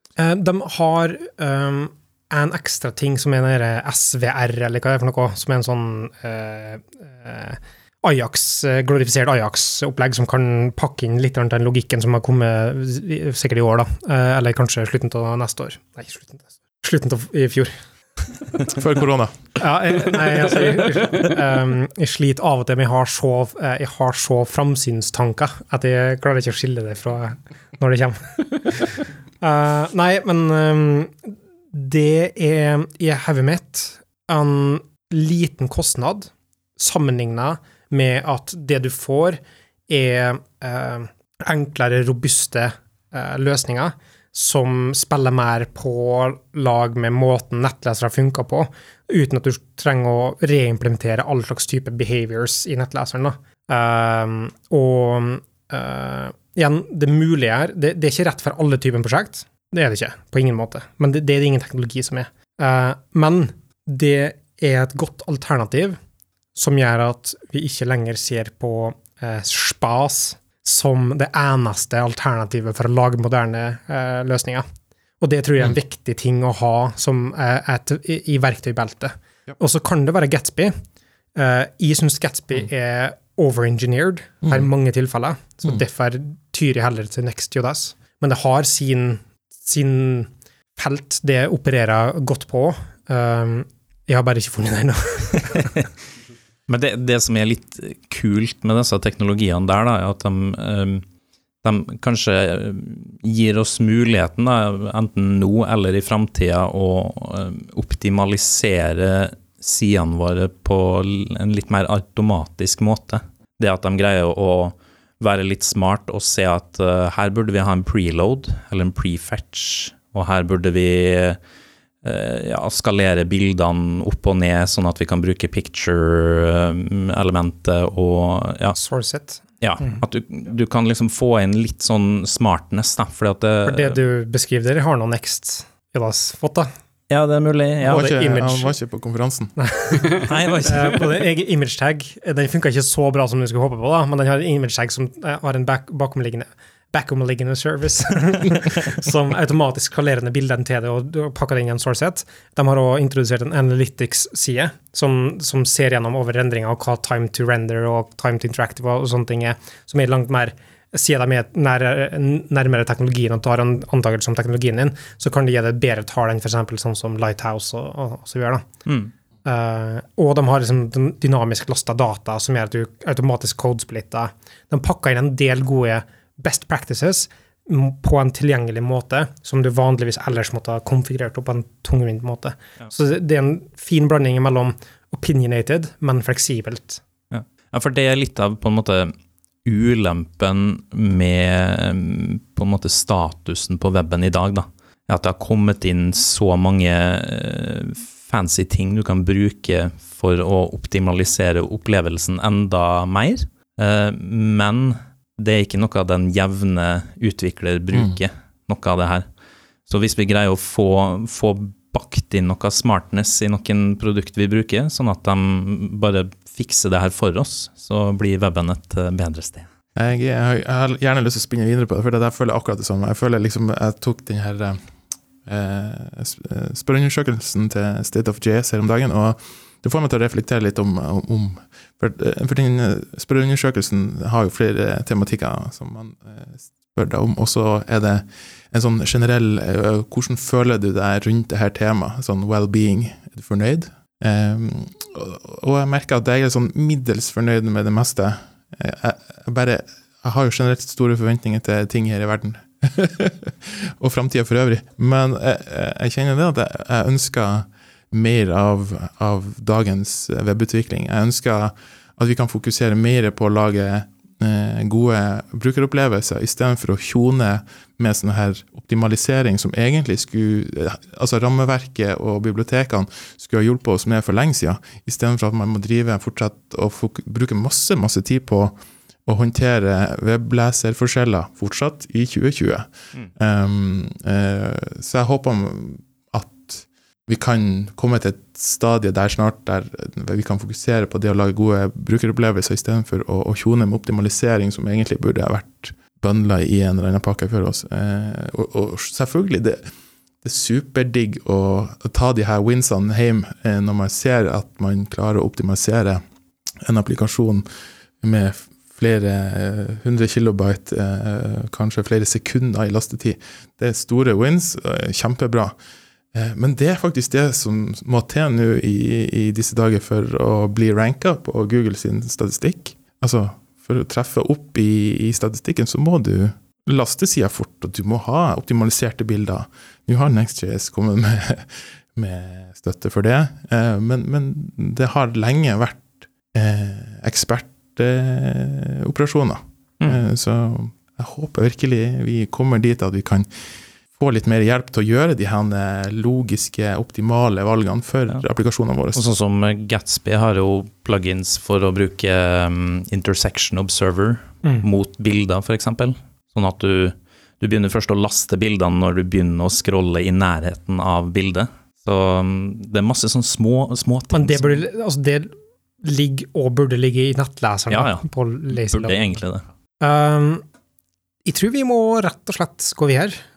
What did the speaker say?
Eh, de har um, en ekstra ting som er den SVR, eller hva det er for noe, som er en sånn uh, uh, Ajax, glorifisert Ajax-opplegg som kan pakke inn litt av den logikken som har kommet sikkert i år, da. Eller kanskje slutten av neste år. Nei, slutten slutten av i fjor. Før korona. Ja, jeg, nei, altså, jeg, um, jeg, sliter av og til men jeg har så, eh, jeg så framsynstanker at jeg klarer ikke å skille det fra når det kommer. uh, nei, men um, det er i hodet mitt en liten kostnad sammenligna med at det du får, er uh, enklere, robuste uh, løsninger som spiller mer på lag med måten nettlesere funker på, uten at du trenger å reimplementere all slags type behaviors i nettleseren. Um, og uh, igjen, det mulige er det, det, er ikke rett for alle typer prosjekt. Det er det ikke, på ingen måte. Men det, det er det ingen teknologi som er. Uh, men det er et godt alternativ som gjør at vi ikke lenger ser på uh, spas som det eneste alternativet for å lage moderne eh, løsninger. Og det tror jeg er en mm. viktig ting å ha som eh, et, i, i verktøybeltet. Ja. Og så kan det være Gatsby. Eh, jeg syns Gatsby mm. er overengineered her i mm. mange tilfeller, så mm. derfor tyr jeg heller til NextJS. Men det har sin, sin felt det opererer godt på. Um, jeg har bare ikke funnet det ennå. Men det, det, som er litt kult med disse teknologiene der, da, er at de, ehm, de kanskje gir oss muligheten, da, enten nå eller i framtida, å ehm, optimalisere sidene våre på en litt mer automatisk måte. Det at de greier å være litt smart og se at uh, her burde vi ha en preload, eller en prefetch, og her burde vi Eh, ja, skalere bildene opp og ned, sånn at vi kan bruke picture-elementet og ja. Source it. Ja, mm. at du, du, kan liksom få inn litt sånn smartness, da, fordi at det, For det du beskriver der, har noe Next Jodas fått, da? Ja, det er mulig. Ja. Var ikke, han var ikke på konferansen. Nei, var ikke. Eh, på den image tag, den funka ikke så bra som du skulle håpe på, da, men den har en image tag som eh, har en bakomliggende back-om-liggende service som automatisk skalerer ned bildene til det og pakker det inn i en sourceset. De har også introdusert en analytics-side som, som, ser gjennom over endringer og hva time to render og time to interactive og sånne ting er, som er langt mer Siden de er nærmere, nærmere teknologien og tar en antakelse om teknologien din, så kan de gi deg bedre tall enn f.eks. sånn som Lighthouse og, og, og så videre. Mm. Uh, og de har liksom dynamisk lasta data som gjør at du automatisk codesplitter. De pakker inn en del gode best practices på en tilgjengelig måte, som du vanligvis ellers måtte ha konfigurert opp på en tungvint måte. Ja. Så det er en fin blanding mellom opinionated, men fleksibelt. Ja. ja, for det er litt av på en måte ulempen med på en måte statusen på weben i dag, da. At det har kommet inn så mange eh, fancy ting du kan bruke for å optimalisere opplevelsen enda mer. Eh, men det er ikke noe av den jevne utvikler bruker, mm. noe av det her. Så hvis vi greier å få, få bakt inn noe smartness i noen produkt vi bruker, sånn at de bare fikser det her for oss, så blir weben et eh, bedre sted. Jeg, jeg, jeg har gjerne lyst til å spinne videre på det, for jeg føler akkurat det samme. Jeg føler liksom jeg tok den her eh, eh spørreundersøkelsen til State of JS her om dagen, og det får meg til å reflektere litt om, om For, eh, for den eh, spørreundersøkelsen har jo flere tematikker som man eh, spør deg om, og så er det en sånn generell Hvordan føler du deg rundt det her temaet? Sånn well-being. Er du fornøyd? Um, og jeg merker at jeg er sånn middels fornøyd med det meste. Jeg, jeg bare jeg har jo generelt store forventninger til ting her i verden. og framtida for øvrig. Men jeg, jeg kjenner det at jeg, ønsker mer av, av dagens webutvikling. Jeg ønsker at vi kan fokusere mer på å lage eh, gode brukeropplevelser, istedenfor å tjone med sånn her optimalisering som egentlig skulle Altså rammeverket og bibliotekene skulle ha hjulpet oss med for lenge siden, istedenfor at man må drive fortsatt og bruke masse, masse tid på å håndtere webleserforskjeller fortsatt i 2020. Mm. Um, uh, så jeg håper vi kan komme til et stadie der snart der vi kan fokusere på det å lage gode brukeropplevelser istedenfor å, å tjone med optimalisering som egentlig burde ha vært bøndla i en eller annen pakke for oss. Eh, og, og, selvfølgelig, det, det er superdigg å, ta de her winsene hjem eh, når man ser at man klarer å optimalisere en applikasjon med flere eh, hundre kilobyte, eh, kanskje flere sekunder i lastetid. Det er store wins, eh, kjempebra. Eh, men det er faktisk det som må til nå i, i, disse dager for å bli ranka på Google sin statistikk. Altså, for å treffe opp i, i statistikken, så må du laste sida fort, og du må ha optimaliserte bilder. Nå har NextJS kommet med, med, støtte for det, eh, men, men, det har lenge vært eh, ekspertoperasjoner Mm. Så jeg håper virkelig vi kommer dit at vi kan få litt mer hjelp til å gjøre de her eh, logiske, optimale valgene for Ja. applikasjonene våre. Og sånn som Gatsby har jo plugins for å bruke um, intersection observer Mm. mot bilder, f.eks. Sånn at du, du begynner først å laste bildene når du begynner å scrolle i nærheten av bildet. Så um, det er masse sånn små, små ting Men det, burde, altså det ligger og burde ligge i nettleseren Ja, ja. på burde egentlig det. Um, jeg tror vi må rett og slett gå videre eh,